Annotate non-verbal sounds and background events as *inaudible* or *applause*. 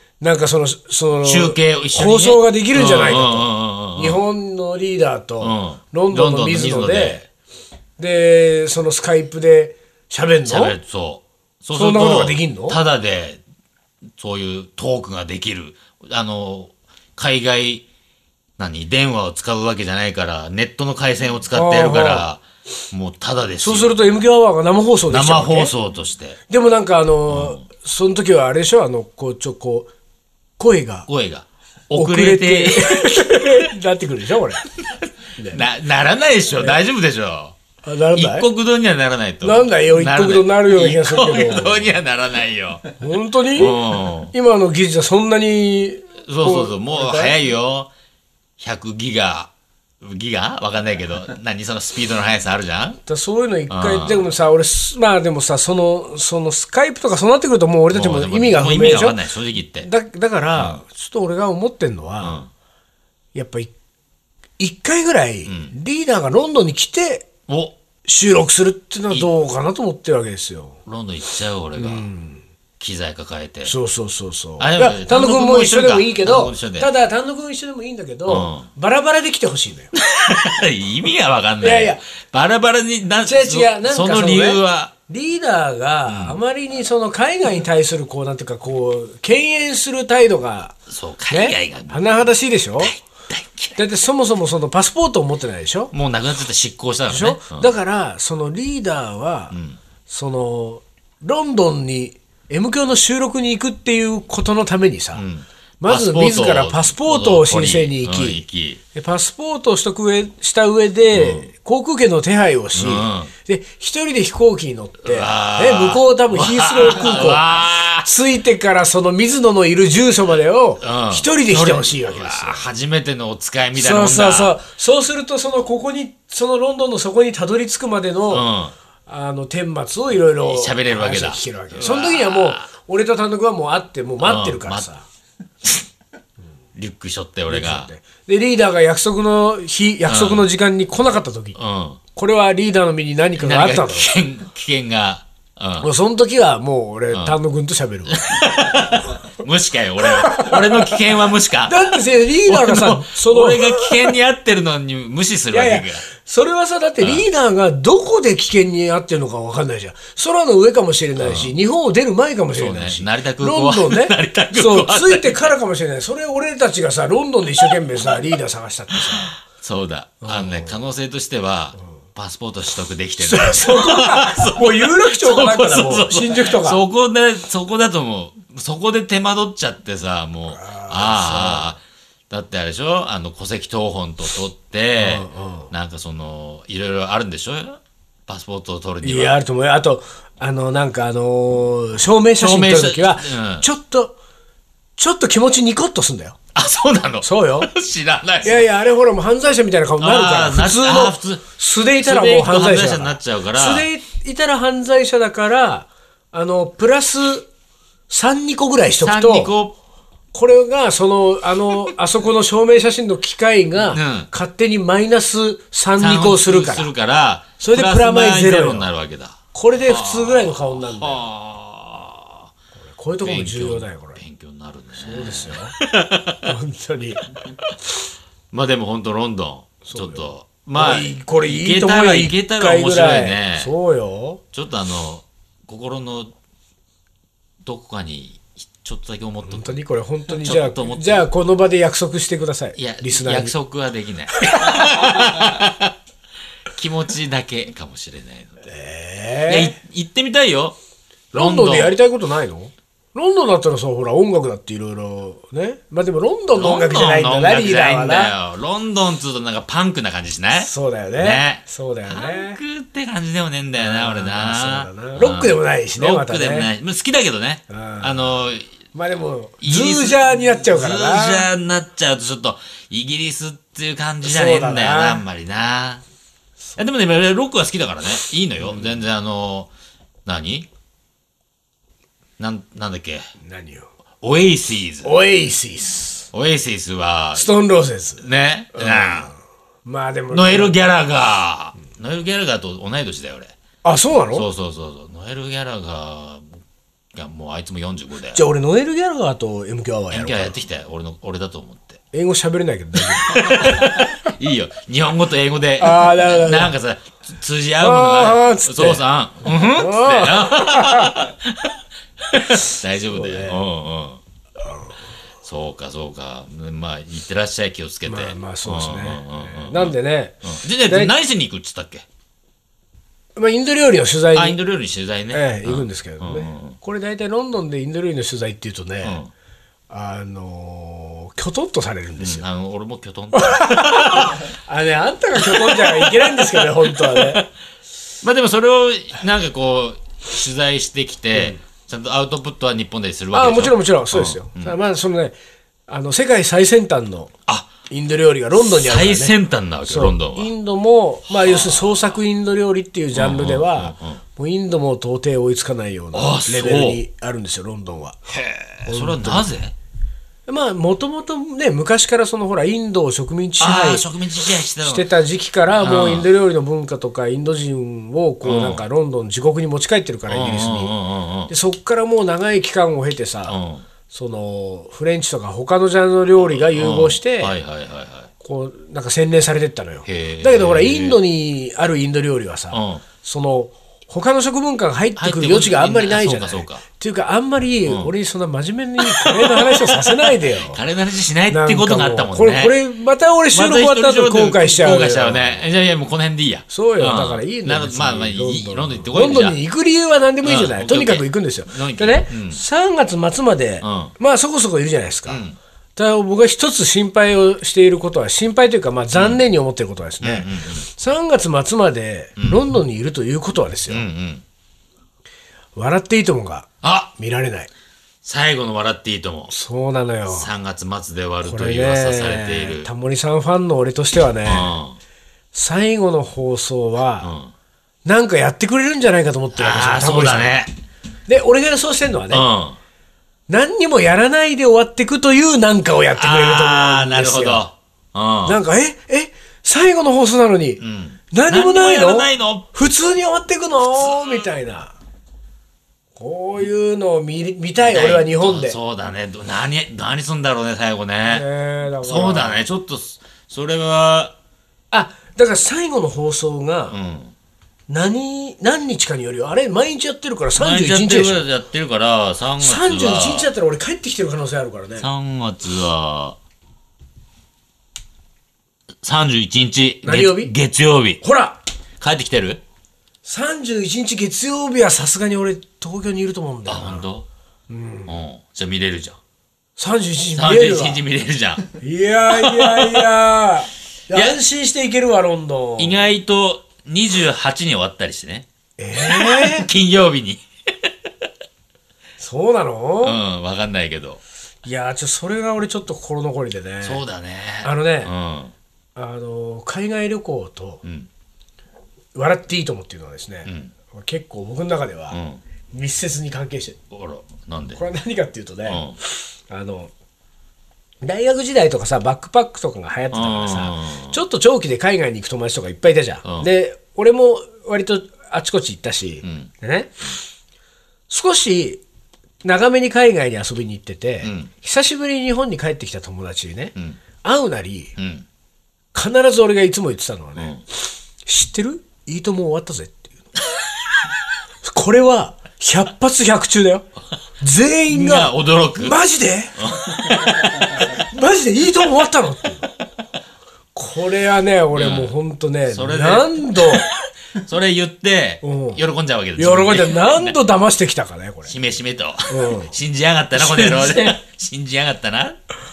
なんかそのその中継を一緒にね、放送ができるんじゃないかと。と日本のリーダーとんロンドンの水野で、で、そのスカイプで喋ん喋のるそうそうそんなことがするできんのただでそういうトークができるあの海外何電話を使うわけじゃないからネットの回線を使ってやるからもうただですよそうすると MQ アワーが生放送できち生ゃうわけ放送としてでもなんかあの、その時はあれでしょあの、こう、ちょ、こう、声が声が遅れて遅れて *laughs* なってくるでしょこれ。なならないでしょ大丈夫でしょあなら一ない国堂にはならないとなんだよ一国堂になるような気がするけど一国堂にはならないよ本当にうん今の技術はそんなに、そうそうそこう、もう早いよ。100ギガ、ギガわかんな *laughs* いけど、何そのスピードの速さあるじゃんだそういうの一う回、んでもさ、俺す、まあでもさ、その、そのスカイプとかそうなってくるともう俺たちも意味がもう不意明味でがしわょかんない、正直言って。だだから、ちょっと俺が思ってんのは、やっぱり1回ぐらい、リーダーがロンドンに来てお収録するっていうのはどうかなと思ってるわけですよ。ロンドン行っちゃう俺が。機材抱えて。そうそうそうそう。あでいもや丹野くんも一緒でもいいけど、単独も一緒でただ丹野くん一緒でもいいんだけど、バラバラで来てほしいのよ。 *laughs* 意味がわかんない。いやいやバラバラになっ違う違う、なんかそそのね理由は。。リーダーがあまりにその海外に対するこうなんていうかこう敬遠する態度が、そう、海外ねが、大甚だしいでしょ嫌い。だってそもそもそのパスポートを持ってないでしょもうなくなっちゃって執行したでしょ、からね。だからそのリーダーは、そのロンドンに M 響の収録に行くっていうことのためにさ、まず自らパスポートを申請に行き、き。うん行きでパスポートを取得した上で、航空券の手配をし、うんで、一人で飛行機に乗って、ね、うわー向こう多分ヒースロー空う港、わー着いてからその水野のいる住所までをうん、一人で来てほしいわけですようわー初めてのお使いみたいなそもんうだそうそう。そうすると、そのここに、そのロンドンのそこにたどり着くまでの、うんあの、顛末をいろいろ喋れるわけだ話を聞けるわけその時にはもう、俺と単独はもう会って、もう待ってるからうさ。リュックしょって俺がで、リーダーが約束の日、約束の時間に来なかった時、うんこれはリーダーの身に何かがあっなんたの。か危険危険が、もうその時はもう俺、丹野くんと喋る *laughs* わ。うん、無視かよ俺は *laughs* 俺の危険は無視かだってせ、リーダー俺がさ *laughs* の、その、俺いが危険に遭ってるのに無視するわけやかいや、それはさ、だってリーダーがどこで危険に遭ってるのか分かんないじゃん。空の上かもしれないし、日本を出る前かもしれないし。そうね成田空港はロンドン *laughs* ね。成田空港そう、は着いてからかもしれない。それ俺たちがさ、ロンドンで一生懸命さ、リーダー探したってさ。そうだあのね可能性としてはパスポート取得できてる *laughs* そこが、もう有楽町かなんかだも。そうそうそうん新宿とか。そこでそこだともうそこで手間取っちゃってさもうああだってあれでしょあの戸籍謄本と取ってなんかそのいろいろあるんでしょパスポートを取るにいはや、あると思うよ。あと、あの、なんかあのー証明写真撮るときは証明写、うんちょっと、ちょっと気持ちニコッとすんだよ。あそうなのそうよ。 *laughs* 知らないいやいや、あれほら、もう犯罪者みたいな顔になるあーかなら、普通あーの、普通素でいたらもう犯罪者だ素でいくと犯罪者になっちゃうから素でいたら犯罪者だから、あの、プラス3、2個ぐらいしとく三二と、個これが、その、あの、あそこの証明写真の機械がん、勝手にマイナス3、2個するかするら、からそれでプラマイゼロよプラマイになるわけだこれで普通ぐらいの顔になるんだよ。ああこういうところも重要だよ、これ。勉強になるねそうですよ。 *laughs* 本当に。まあでも本当ロンドンちょっとまあこれいいと思うよ。行けたら一回面ぐら白いねそうよ。ちょっとあの心のどこかにちょっとだけ思っと本く当にこれ本当にちょじゃちょっと思っあてじゃあこの場で約束してくださいいやリスナーに約束はできない *laughs* 気持ちだけかもしれないので、えいやーい行ってみたいよロンドンでやりたいことないのロンドンだったらさほら音楽だっていろいろねまあでもロンドンの音楽じゃないんだなロンドンの音楽リじーゃダーないはんなだよロンドンっつうとなんかパンクな感じしないそうだよねねそうだよパンねクって感じでもねえんだよな俺あーそうだななロックでもないしねロまッたクねでもないまあ好きだけどねんあのまあでもイギズリスージャーになっちゃうからズージなャーになっちゃうとちょっとイギリスっていう感じじゃねえんだよそうだななあんまりなあでもね俺ロックは好きだからねいいのよ、全然あの何なんなんだっけ何よオエイシーズオエイシスオエイシーズはストーンローゼズね、なあまあでもノエル・ギャラガーノエル・ギャラガーと同い年だよ俺あそうなのそうそうそうそうノエル・ギャラガーがもうあいつも45でじゃあ俺ノエル・ギャラガーと MQ アワーや勉ろう強かやってきたよ俺の俺だと思って英語喋れないけど大丈いいよ。日本語と英語で。あーなるほどなんかさ、つ通じ合うものがああーる。つってそうさ *laughs* ん。うんふん *laughs* つって。大丈夫だよ。うんうん。そうか、そうか。まあ、行ってらっしゃい、気をつけて。夫まあまあそうですねんうんうんうんなんでねで、で、何しに行くっつったっけまあインド料理の取材にあ、インド料理に取材ね。ええ、う行んくんですけれどもね、うんうんこれ大体ロンドンでインド料理の取材っていうとね、んあのー、きょとんとされるんですよ、あの俺もきょとんと。あれねあんたがきょとんじゃいけないんです *laughs* けどね本当はねまあでもそれを、なんかこう、取材してきて、ちゃんとアウトプットは日本でするわあけあでしょもちろんもちろんそうですよ、ただまあそのねあの世界最先端のあ、インド料理がロンドンにあるから、ね、最先端なわけよ、ロンドンは。インドも、まあ、要するに創作インド料理っていうジャンルでは、もうインドも到底追いつかないようなあそうレベルにあるんですよ、ロンドンは。へえそれはなぜまあ、もともとね、昔からそのほら、インドを植民地支ああ配植民地支配してたのしてた時期から、もうインド料理の文化とか、インド人をこう、なんかロンドン、自国に持ち帰ってるから、イギリスうんうんに。うんうんで、そこからもう長い期間を経てさ、うんそのフレンチとか他のジャンルの料理が融合して、はいはいはいはいこうなんか洗練されてったのよへーだけどほらインドにあるインド料理はさ、うんその他の食文化が入ってくる入ってくる余地があんまりないじゃないそうかそうかっていうかあんまり俺にそんな真面目にカレーの話をさせない *laughs* でよ彼の話しないってことがあったもんねなんかうこれこれまた俺収録終わった後後悔しちゃうよ後悔しちゃうねじゃあいやもうこの辺でいいやそうよ、んだからいいのなよる別にまあまあいいロンドン行ってこいロンよドンに行く理由は何でもいいじゃない、うんとにかく行くんですよロンドン行でくね、うん3月末まで、んまあそこそこいるじゃないですか、ただ僕が一つ心配をしていることは、心配というか、まあ、残念に思っていることはですね、3月末までロンドンにいるということはですよ、うんうん。笑っていいともがあ見られない。最後の笑っていいとも。そうなのよ。 3月末で終わることれいう噂されていねる、。タモリさんファンの俺としてはね、うん。最後の放送は、うんなんかやってくれるんじゃないかと思ってるわけですよああ、タそモうリさだんね。で、俺が予想してるのはうねん。、あ何にもやらないで終わっていくというなんかをやってくれると思あうー、んなでるすほよ。ど。うん。なんか、え、え、最後の放送なのに、ん何もない何もやのらないの普通に終わっていくのみたいな。こういうのを見り見たい、俺は日本で。そうだね。ど何、何すんだろうね、最後えね。ーだからそうだね。ちょっと、そそれは、あ、だから最後の放送がうん。何、何日かによるよ。あれ、毎日やってるから毎31日やって日るでぐしらょ。いやってるから、3月は。 31日だったら俺帰ってきてる可能性あるからね。 3月は、31日。何曜日月月曜日。ほら帰ってきてる !31 日月曜日はさすがに俺東京にいると思うんだあ、よな。本当？うん。じゃあ見れるじゃん。 31日見えるわ。 31日見れるじゃん。いやいやいや *laughs* 安心していけるわ、ロンドン。意外と28に終わったりしてね。えー *laughs* 金曜日に。そうなうの、ん、わかんないけど。いやちょ、それが俺ちょっと心残りでね。そうだね。あのね、うん。あの、海外旅行とうん。笑っていいと思っていうのはですね、結構僕の中では密接に関係してる。あら、なんでこれは何かっていうとうね、ん。あの、大学時代とかさ、バックパックとかが流行ってたからさ、うんちょっと長期で海外に行く友達とかいっぱいいたじゃん。うんで、俺も割とあちこち行ったし、んでね、少し長めに海外に遊びに行ってて、うん久しぶりに日本に帰ってきた友達にね、うん。会うなり、うん。必ず俺がいつも言ってたのはね、うん知ってるいいとも終わったぜっていうの。 *laughs* これは、100発100中だよ。全員みんなが、驚く。マジでマジでいいとも終わったのっていうこれはね、俺もうほんとね、それで何 *laughs* 度、それ言ってうん、喜んじゃうわけ喜ですよ。んで何度騙してきたかね、これ。しめしめとう。 *laughs* 信じやがったな、この野郎信じや。 *laughs* 信じやがったな。